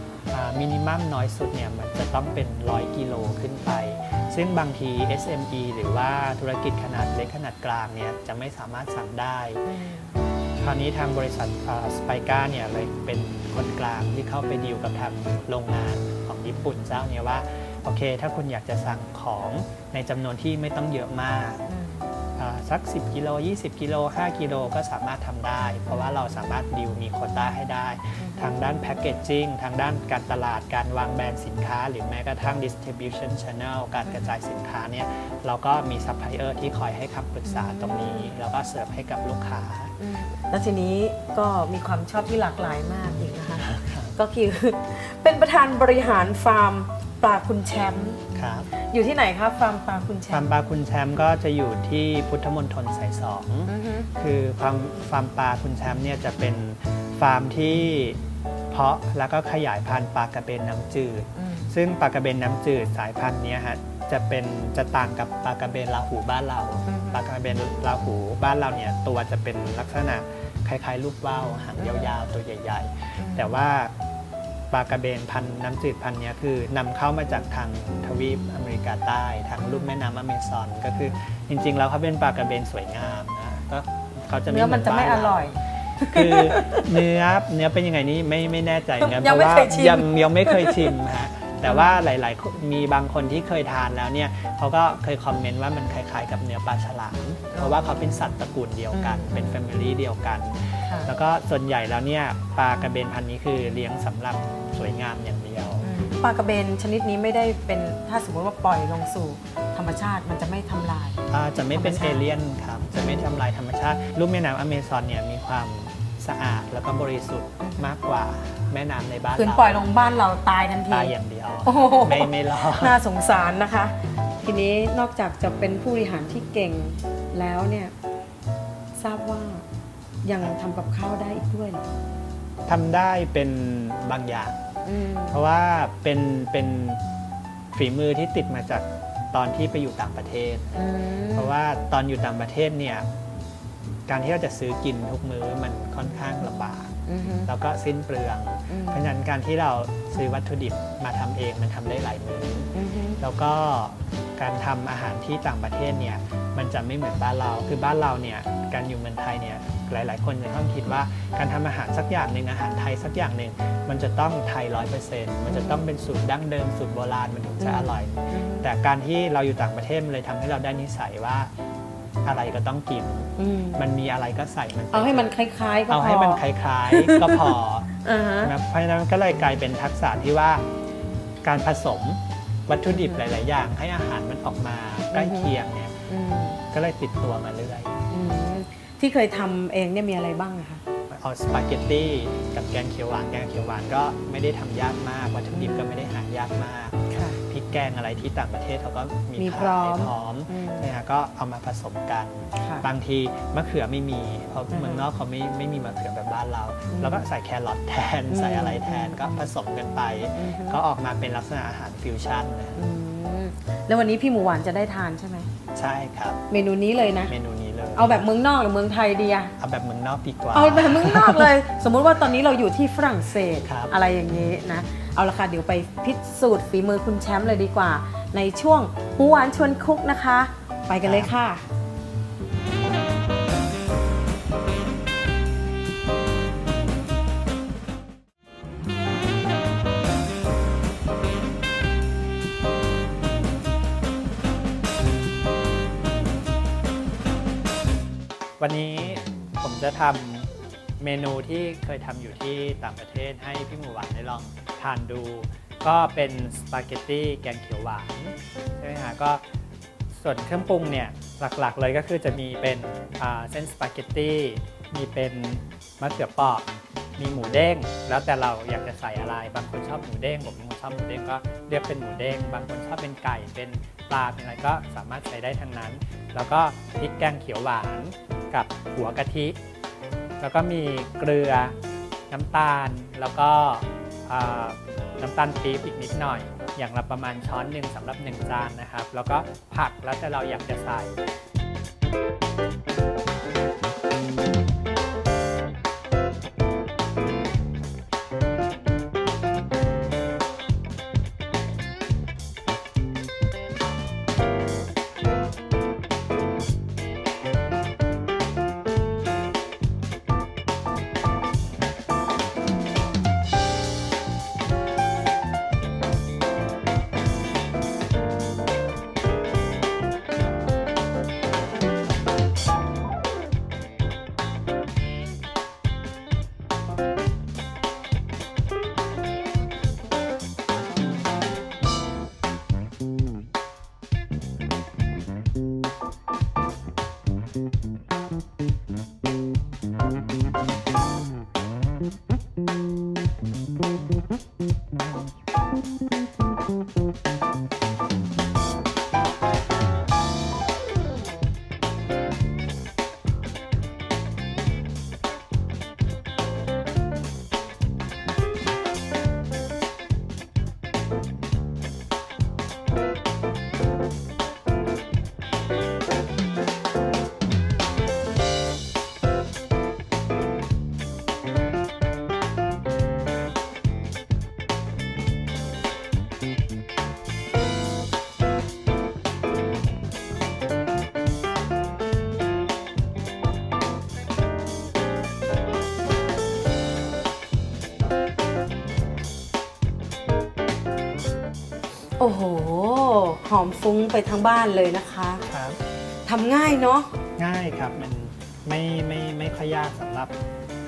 มินิมัมน้อยสุดเนี่ยมันจะต้องเป็น 100 กิโลขึ้นไป ซึ่งบางที SME หรือว่าธุรกิจขนาดเล็กขนาดกลางเนี่ยจะไม่สามารถสั่งได้ คราวนี้ทางบริษัทสไปก้าเนี่ยเลยเป็นคนกลางที่เข้าไปดีลกับทางโรงงานของญี่ปุ่นเจ้าเนี่ยว่า โอเค ถ้าคุณอยากจะสั่งของในจำนวนที่ไม่ต้องเยอะมากอืมอ่าสัก 10 กิโล 20 กิโล 5 กิโลก็สามารถทำได้ เพราะว่าเราสามารถดีลมีโควต้าให้ได้ ทางด้านแพ c เกจจิ้งทางด้านการตลาดการวางแบรนด์สินค้า หรือแม้กระทั่ง distribution channel การกระจายสินค้าเนี่ยเราก็มีซัพพลายเออร์ที่คอยให้คำปรึกษาตรงนี้ แล้วก็เสิร์ฟให้กับลูกค้าอืมแล้วทีนี้ก็มีความชอบที่หลากหลายมากอีกนะคะ ก็คือเป็นประธานบริหารฟาร์ม ปลาคุณแชมป์ครับอยู่ที่ไหนคะฟาร์มปลาคุณแชฟาร์มมป์ปลาคุณแชมป์ก็จะอยู่ที่พุทธมณฑลสายสองอือฮึคือฟาร์มฟาร์มปลาคุณแชมป์เนี่ยจะเป็นฟาร์มที่เพาะแล้วก็ขยายพันธุ์ปลากระเบนน้ำจืด อืมซึ่งปลากระเบนน้ำจืดสายพันธุ์เนี้ยฮะจะเป็นจะต่างกับปลากระเบนลาหูบ้านเราปลากระเบนลาหูบ้านเราเนี่ยตัวจะเป็นลักษณะคล้ายๆลูกว่าวหางยาวๆตัวใหญ่ ๆ แต่ว่า ปลากระเบนพันธุ์น้ำจืดพันธุ์เนี้ยคือนำเข้ามาจากทางทวีปอเมริกาใต้ทางลุ่มแม่น้ำอเมซอนก็คือจริง ๆ แล้วเขาเป็นปลากระเบนสวยงามนะก็เขาจะไม่เนื้อมันจะไม่เหอบ้าเาร่อย คือเนื้อเนื้อเป็นยังไงนี่ไม่ไม่แน่ใจนะยังเพไม่ราะว่าเคยชิมยังยังไม่เคยชิมฮะแต่ว่าหลายๆคนมีบางคนที่เคยทานแล้วเนี่ยเขาก็เคยคอมเมนต์ว่ามันคล้าย ๆ กับเนื้อปลาฉลามเพราะว่าเขาเป็นสัตว์ตระกูลเดียวกัน เป็นแฟมิลี่เดียวกัน ค่ะ แล้วก็ส่วนใหญ่แล้วเนี่ยปลากระเบนพันธุ์นี้คือเลี้ยงสำหรับสวยงามอย่างเดียวอืมปลากระเบนชนิดนี้ไม่ได้เป็นถ้าสมมติว่าปล่อยลงสู่ธรรมชาติมันจะไม่ทำลาย อ่าจะไม่เป็นธรรมเอชาติ เลี่ยนครับ จะไม่ทำลายธรรมชาติลุ่มแม่น้ำอเมซอนเนี่ยมีความสะอาดแล้วก็บริสุทธิ์มากกว่าแม่น้ำในบ้านคืนเราปล่อยลงบ้านเราตายทันที ตายอย่างเดียว โอ้โห ไม่ไม่รอด น่าสงสารนะคะ ทีนี้นอกจากจะเป็นผู้บริหารที่เก่งแล้วเนี่ย ทราบว่า ยังทำกับข้าวได้อีกด้วยเหรอทำได้เป็นบางอย่าง อืมเพราะว่าเป็นเป็นฝีมือที่ติดมาจากตอนที่ไปอยู่ต่างประเทศ อืมเพราะว่าตอนอยู่ต่างประเทศเนี่ยการที่เราจะซื้อกินทุกมื้อมันค่อนข้างลำบาก อืมแล้วก็สิ้นเปลือง อืมเพราะฉะนั้นการที่เราซื้อวัตถุดิบมาทำเองมันทำได้หลายมื้อ อืมแล้วก็ การทำอาหารที่ต่างประเทศเนี่ยมันจะไม่เหมือนบ้านเรา คือบ้านเราเนี่ยการอยู่เมืองไทยเนี่ยหลาย ๆ คนจะต้องคิดว่าการทำอาหารสักอย่างหนึ่งอาหารไทยสักอย่างหนึ่งมันจะต้องไทยร้อยเปอร์เซ็นต์มันจะต้องเป็นสูตรดั้งเดิมสูตรโบราณมันถึงจะอร่อยอืมแต่การที่เราอยู่ต่างประเทศมันเลยทำให้เราได้นิสัยว่าอะไรก็ต้องกินอืมมันมีอะไรก็ใส่มันไปเอาให้มันคล้ายๆก็พอเอาให้มันคล้ายๆก็พออ่าฮะนะเพราะฉะนั้นก็เลยกลายเป็นทักษะที่ว่าการผสม วัตถุดิบหลาย ๆ อย่าง ให้อาหารมันออกมาใกล้เคียงเนี่ยอืมก็เลยติดตัวมาเรื่อยอืมที่เคยทำเองเนี่ยมีอะไรบ้างอะคะ เอาสปาเกตตี้กับแกงเขียวหวานแกงเขียวหวานก็ไม่ได้ทำยากมาก วัตถุดิบก็ไม่ได้หายากมาก ค่ะพริก แกงอะไรที่ต่างประเทศเขาก็มีมีขาพร้อมยพร้อมอืมเนี่ยก็เอามาผสมกัน ค่ะบางทีมะเขือไม่มี เพราะอือฮึเมืองนอกเขาไม่ไม่มีมะเขือแบบบ้านเรา อืมแล้วก็ใส่แครอทแทน อืม ใส่อะไรแทนก็ผสมกันไป อือฮึก็ออกมาเป็นลักษณะอาหารฟิวชั่นนะอืมแล้ววันนี้พี่หมูหวานจะได้ทานใช่ไหม ใช่ครับ เมนูนี้เลยนะ เมนูนี้เลยเอาแบบเมืองนอกหรือเมืองไทยดีอะเอาแบบเมืองนอกดีกว่า เอาแบบเมืองนอกเลย สมมุติว่าตอนนี้เราอยู่ที่ฝรั่งเศสครับ อะไรอย่างนี้นะ เอาละค่ะเดี๋ยวไปพิสูจน์ฝีมือคุณแชมป์เลยดีกว่า ในช่วงหูหวานชวนคุกนะคะ ไปกันเลยค่ะ วันนี้ผมจะทำเมนูที่เคยทำอยู่ที่ต่างประเทศให้พี่หมูหวานได้ลอง ทานดู ก็เป็นสปาเกตตี้แกงเขียวหวานใช่ไหมฮะก็ส่วนเครื่องปรุงเนี่ยหลักๆเลยก็คือจะมีเป็นเส้นสปาเกตตี้มีเป็นมะเขือเปราะมีหมูเด้ง แล้วแต่เราอยากจะใส่อะไร บางคนชอบหมูเด้งผมเป็นคนชอบหมูเด้งก็เรียกเป็นหมูเด้ง บางคนชอบเป็นไก่เป็นปลาเป็นอะไรก็สามารถใช้ได้ทั้งนั้น แล้วก็พริกแกงเขียวหวานกับหัวกะทิ แล้วก็มีเกลือน้ำตาลแล้วก็ น้ำตาลปี๊บอีกนิดหน่อย อย่างละประมาณช้อนหนึ่งสำหรับหนึ่งจานนะครับ แล้วก็ผักแล้วแต่เราอยากจะใส่ อมฟุ้งไปทั้งบ้านเลยนะคะครับทำง่ายเนาะง่ายครับมันไม่ไม่ไม่ค่อยยากสำหรับ